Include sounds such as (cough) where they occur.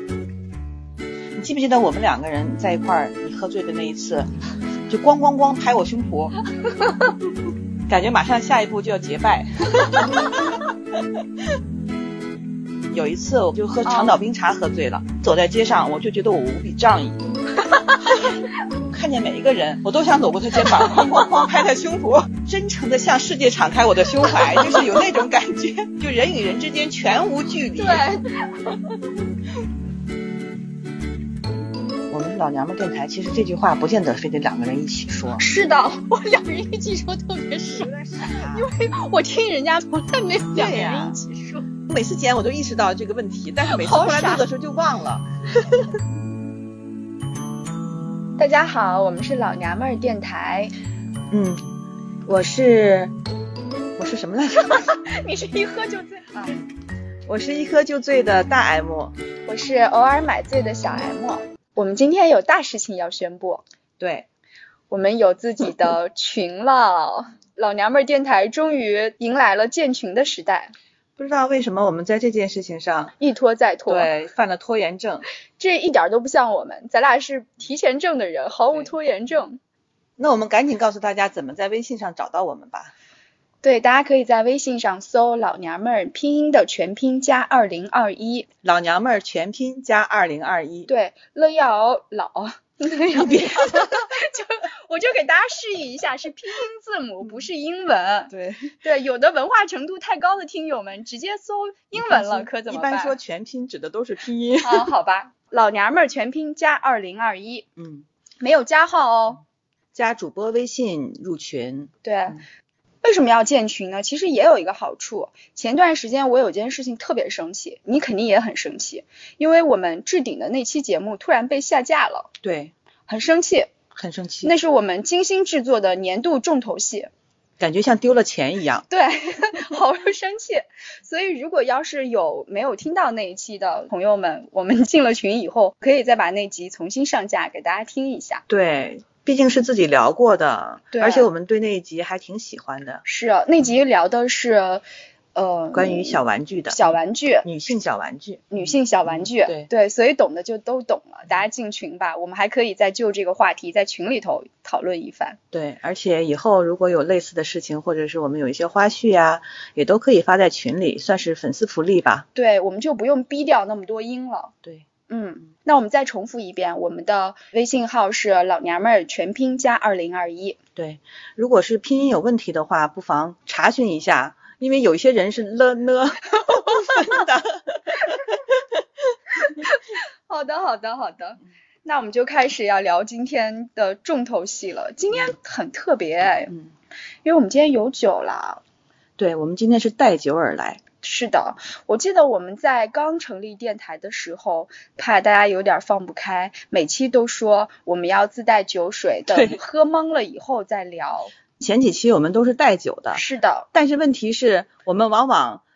你记不记得我们两个人在一块儿，你喝醉的那一次，就咣咣咣拍我胸脯，感觉马上下一步就要结拜。有一次我就喝长岛冰茶喝醉了，走在街上我就觉得我无比仗义，看见每一个人我都想走过他肩膀，咣咣咣拍他胸脯，真诚的向世界敞开我的胸怀，就是有那种感觉，就人与人之间全无距离。对，我们是老娘们电台，其实这句话不见得非得两个人一起说。是的，我两人一起说特别傻，因为我听人家从来没有两个人一起说。每次剪我都意识到这个问题，但是每次好后来傻录的时候就忘了。大家好，我们是老娘们儿电台，嗯，我是我是什么来着？ (laughs) (laughs) 你是一喝就醉啊，我是一喝就醉的大 M。我是偶尔买醉的小 M。我们今天有大事情要宣布，对，我们有自己的群了。 (laughs) 老娘们儿电台终于迎来了建群的时代，不知道为什么我们在这件事情上一拖再拖。对犯了拖延症。这一点儿都不像我们，咱俩是提前症的人，毫无对拖延症。那我们赶紧告诉大家怎么在微信上找到我们吧。对，大家可以在微信上搜“老娘们儿”拼音的全拼加二零二一。老娘们儿全拼加二零二一。对，乐瑶老，乐瑶 (laughs) 别， (laughs) 就我就给大家示意一下，是拼音字母，不是英文。对，对，有的文化程度太高的听友们直接搜英文了，可怎么办？一般说全拼指的都是拼音。 (laughs) 啊，好吧，老娘们儿全拼加二零二一，嗯，没有加号哦。加主播微信入群。对，为什么要建群呢？其实也有一个好处。前段时间我有件事情特别生气，你肯定也很生气，因为我们置顶的那期节目突然被下架了，对，很生气。很生气，那是我们精心制作的年度重头戏，感觉像丢了钱一样。对， (laughs) 好生气。所以如果要是有没有听到那一期的朋友们，我们进了群以后，可以再把那集重新上架给大家听一下。对，毕竟是自己聊过的，对而且我们对啊那一集还挺喜欢的，是啊，那集聊的是，呃，关于小玩具的，小玩具，女性小玩具。女性小玩具，对所以懂的就都懂了，大家进群吧，我们还可以再就这个话题在群里头讨论一番。对，而且以后如果有类似的事情，或者是我们有一些花絮呀、也都可以发在群里，算是粉丝福利吧。对，我们就不用逼掉那么多音了。对，嗯，那我们再重复一遍，我们的微信号是老娘们儿全拼加二零二一。对，如果是拼音有问题的话，不妨查询一下，因为有一些人是了呢不分的。好的，好的，好的。嗯那我们就开始要聊今天的重头戏了。今天很特别哎，嗯，因为我们今天有酒了。对，我们今天是带酒而来。是的，我记得我们在刚成立电台的时候，怕大家有点放不开，每期都说我们要自带酒水，等对喝懵了以后再 (laughs) 聊。前几期我们都是带酒的，是的，但是问题是我们往往